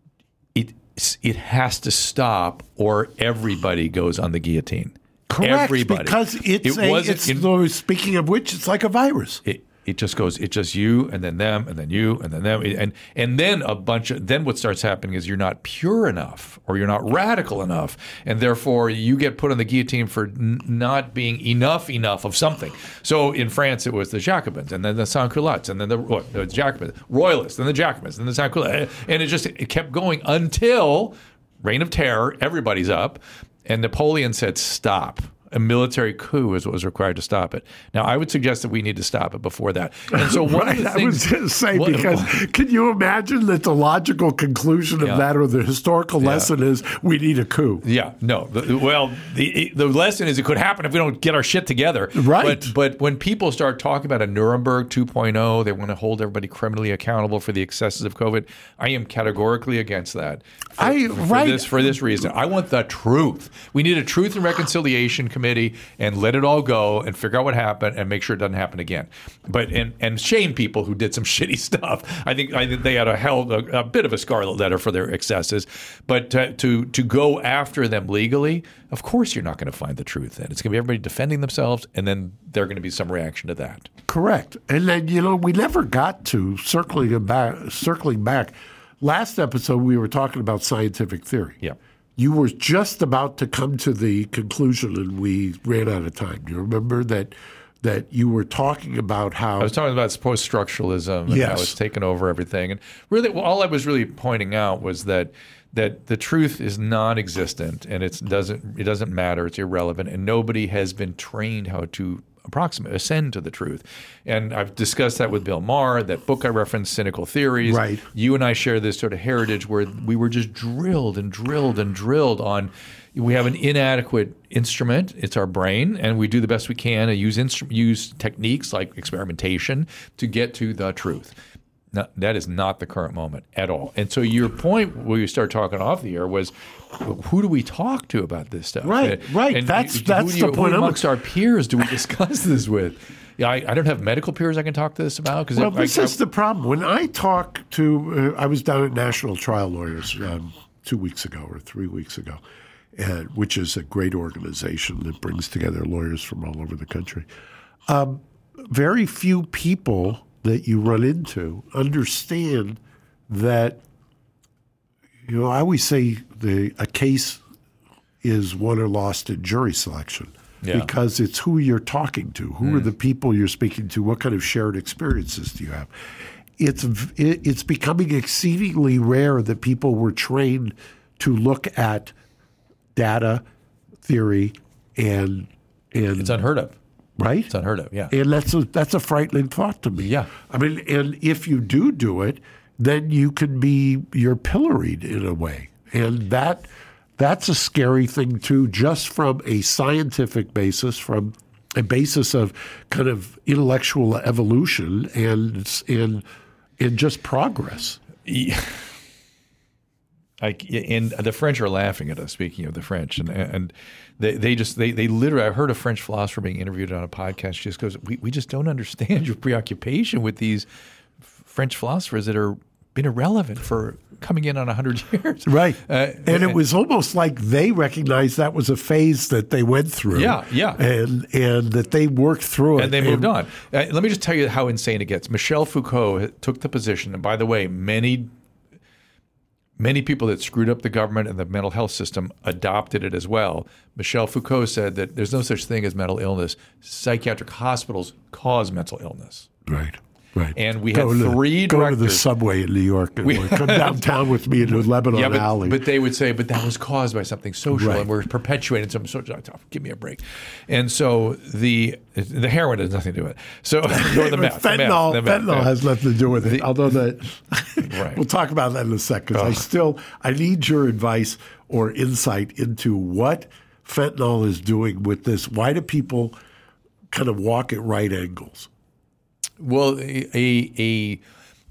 it has to stop or everybody goes on the guillotine. Correct, Everybody. because it's it a, it's in- speaking of which, it's like a virus. it, it just goes it's just you and then them and then you and then them. And and then a bunch of then what starts happening is you're not pure enough or you're not radical enough. And therefore you get put on the guillotine for n- not being enough enough of something. So in France it was the Jacobins and then the sans-culottes and then the, the Jacobins royalists and the Jacobins and the sans-culottes. And it just it kept going until reign of terror everybody's up. And Napoleon said stop a military coup is what was required to stop it. Now, I would suggest that we need to stop it before that. And so, one right, of the I things was going to say what- because can you imagine that the logical conclusion of Yeah. that or the historical Yeah. lesson is we need a coup? Yeah, no. The, well, the the lesson is it could happen if we don't get our shit together. Right. But but when people start talking about a Nuremberg 2.0, they want to hold everybody criminally accountable for the excesses of COVID. I am categorically against that. For, I- for right. this for this reason. I want the truth. We need a truth and reconciliation committee and let it all go and figure out what happened and make sure it doesn't happen again. But and and shame people who did some shitty stuff. I think I think they had a held a, a bit of a scarlet letter for their excesses. But to to, to go after them legally, of course you're not going to find the truth. Then it's going to be everybody defending themselves, and then there are going to be some reaction to that. Correct. And then you know we never got to circling back. Circling back, last episode we were talking about scientific theory. Yeah. You were just about to come to the conclusion, and we ran out of time. Do You remember that that you were talking about how I was talking about post structuralism and how Yes. it's taken over everything. And really, well, all I was really pointing out was that that the truth is non-existent and it doesn't it doesn't matter. It's irrelevant, and nobody has been trained how to approximate ascend to the truth. And I've discussed that with Bill Maher. That book I referenced, Cynical Theories. Right. You and I share this sort of heritage where we were just drilled and drilled and drilled on. We have an inadequate instrument. It's our brain, and we do the best we can and use instru- use techniques like experimentation to get to the truth. No, that is not the current moment at all. And so your point where you start talking off the air was, who do we talk to about this stuff? Right, And- right. and That's- who that's do you- the point Who I'm- amongst our peers do we discuss this with? Yeah, I, I don't have medical peers I can talk to this about because Well, this is the problem. When I talk to, uh, I was down at National Trial Lawyers um, two weeks ago or three weeks ago, and, which is a great organization that brings together lawyers from all over the country. Um, very few people that you run into understand that. You know, I always say the a case is won or lost in jury selection Yeah. because it's who you're talking to, who are mm. the people you're speaking to, what kind of shared experiences do you have. It's it- it's becoming exceedingly rare that people were trained to look at data, theory, and and it's unheard of. Right. It's unheard of. Yeah. And that's a that's a frightening thought to me. Yeah. I mean, and if you do do it, then you can be you're pilloried in a way, and that that's a scary thing too. Just from a scientific basis, from a basis of kind of intellectual evolution and and and just progress. Like, and the French are laughing at us. Speaking of the French, and and they, they just they they literally. I heard a French philosopher being interviewed on a podcast. She just goes, "We we just don't understand your preoccupation with these French philosophers that are been irrelevant for coming in on hundred years." Right. Uh, and it was almost like they recognized that was a phase that they went through. Yeah, yeah. And and that they worked through it. and they moved on. Uh, let me just tell you how insane it gets. Michel Foucault took the position, and by the way, many Many people that screwed up the government and the mental health system adopted it as well. Michel Foucault said that there's no such thing as mental illness. Psychiatric hospitals cause mental illness. Right. Right. And we go had three Go to the subway in New York and We- come downtown with me in the Lebanon yeah, but, Alley. but they would say, but that was caused by something social, Right. and we're perpetuating some social. Oh, give me a break. And so the the heroin has nothing to do with it. So or the meth, the meth, fentanyl, the meth, fentanyl yeah. has nothing to do with it. The- although that, Right. we'll talk about that in a sec. Because I still I need your advice or insight into what fentanyl is doing with this. Why do people kind of walk at right angles? Well, a, a, a